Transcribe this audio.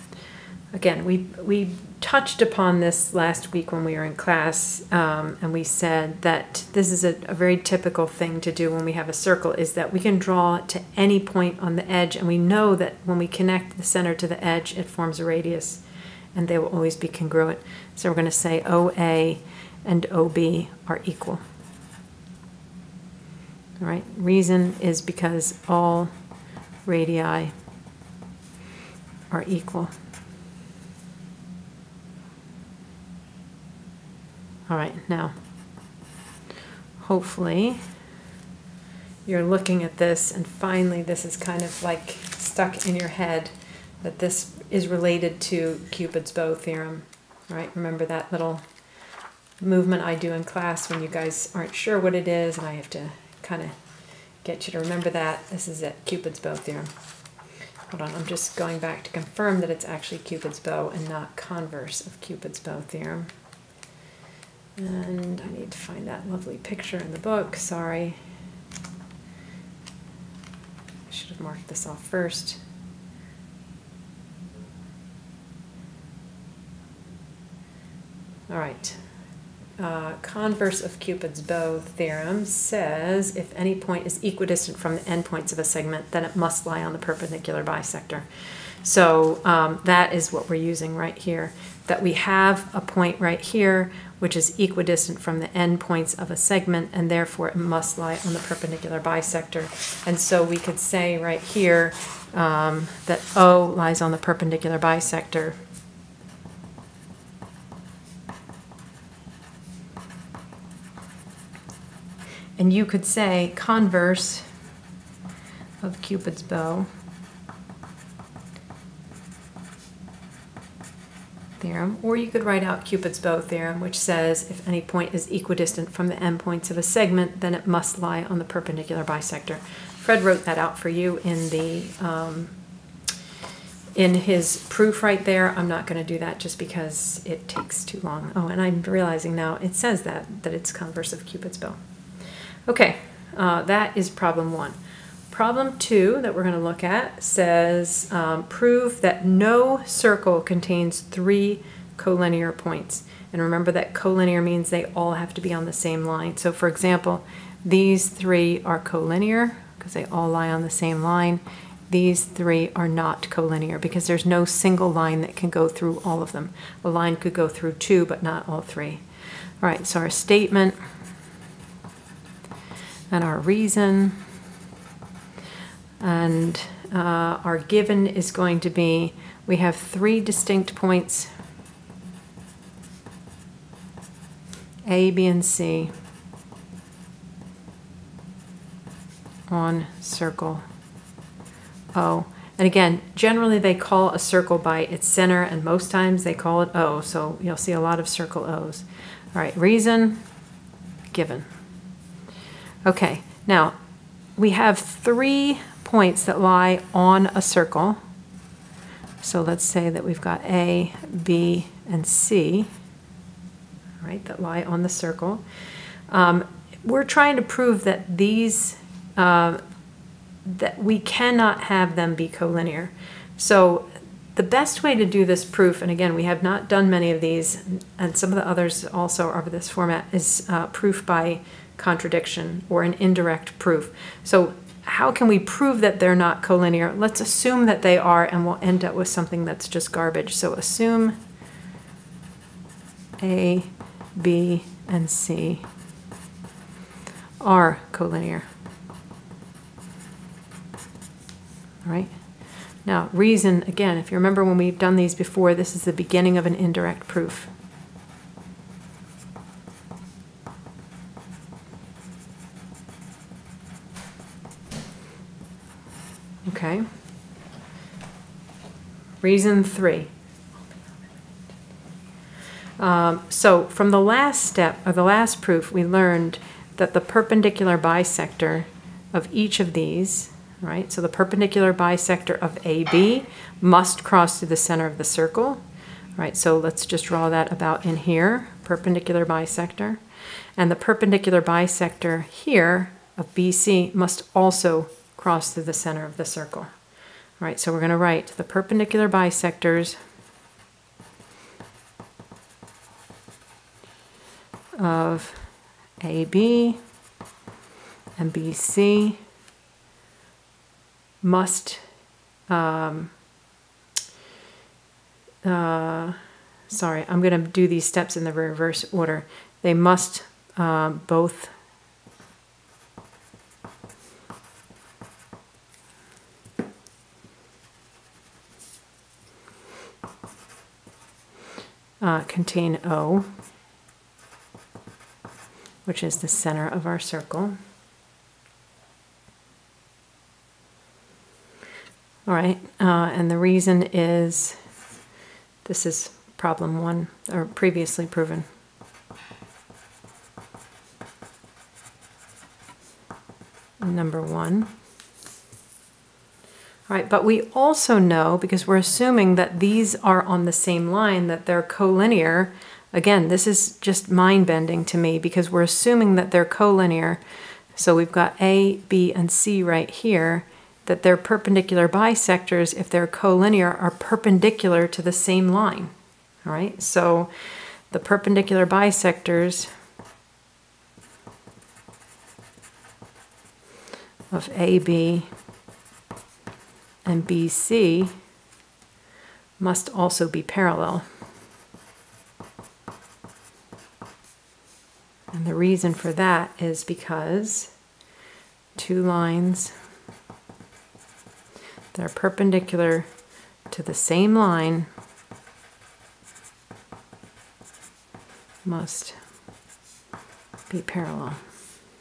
Again, we, we touched upon this last week when we were in class, um, and we said that this is a, a very typical thing to do when we have a circle, is that we can draw to any point on the edge, and we know that when we connect the center to the edge, it forms a radius, and they will always be congruent. So we're going to say OA and OB are equal. All right, reason is because all radii are equal. All right, now, hopefully you're looking at this and finally this is kind of like stuck in your head that this is related to Cupid's bow theorem, right? Remember that little movement I do in class when you guys aren't sure what it is and I have to kind of get you to remember that. This is it, Cupid's bow theorem. Hold on, I'm just going back to confirm that it's actually Cupid's bow and not converse of Cupid's bow theorem. And I need to find that lovely picture in the book, sorry. I should have marked this off first. All right, uh, converse of Cupid's bow theorem says if any point is equidistant from the endpoints of a segment, then it must lie on the perpendicular bisector. So um, that is what we're using right here, that we have a point right here which is equidistant from the endpoints of a segment, and therefore it must lie on the perpendicular bisector. And so we could say right here um, that O lies on the perpendicular bisector And you could say converse of Cupid's bow theorem, or you could write out Cupid's bow theorem, which says if any point is equidistant from the endpoints of a segment, then it must lie on the perpendicular bisector. Fred wrote that out for you in the um, in his proof right there. I'm not going to do that just because it takes too long. Oh, and I'm realizing now it says that that it's converse of Cupid's bow. Okay, uh, that is problem one. Problem two that we're going to look at says um, prove that no circle contains three collinear points. And remember that collinear means they all have to be on the same line. So for example, these three are collinear because they all lie on the same line. These three are not collinear because there's no single line that can go through all of them. A line could go through two, but not all three. All right, so our statement and our reason and uh, our given is going to be, we have three distinct points, A, B, and C on circle O. And again, generally they call a circle by its center, and most times they call it O, so you'll see a lot of circle O's. All right, reason, given. Okay, now we have three points that lie on a circle. So let's say that we've got A, B, and C, right, that lie on the circle. Um, we're trying to prove that these, uh, that we cannot have them be collinear. So the best way to do this proof, and again, we have not done many of these, and some of the others also are of this format, is uh, proof by contradiction or an indirect proof. So how can we prove that they're not collinear? Let's assume that they are, and we'll end up with something that's just garbage. So assume A, B, and C are collinear. All right. Now, reason, again, if you remember when we've done these before, this is the beginning of an indirect proof. Okay. Reason three. Um, so from the last step, or the last proof, we learned that the perpendicular bisector of each of these, right, so the perpendicular bisector of AB must cross through the center of the circle, right, so let's just draw that about in here, perpendicular bisector, and the perpendicular bisector here of BC must also cross through the center of the circle. All right, so we're going to write the perpendicular bisectors of AB and BC must um, uh, sorry, I'm going to do these steps in the reverse order. They must um, both uh, contain O, which is the center of our circle. All right, uh, and the reason is this is problem one, or previously proven. Number one. Right, but we also know, because we're assuming that these are on the same line, that they're collinear. Again, this is just mind-bending to me because we're assuming that they're collinear. So we've got A, B, and C right here, that they're perpendicular bisectors, if they're collinear, are perpendicular to the same line. All right, so the perpendicular bisectors of AB and BC must also be parallel. And the reason for that is because two lines that are perpendicular to the same line must be parallel.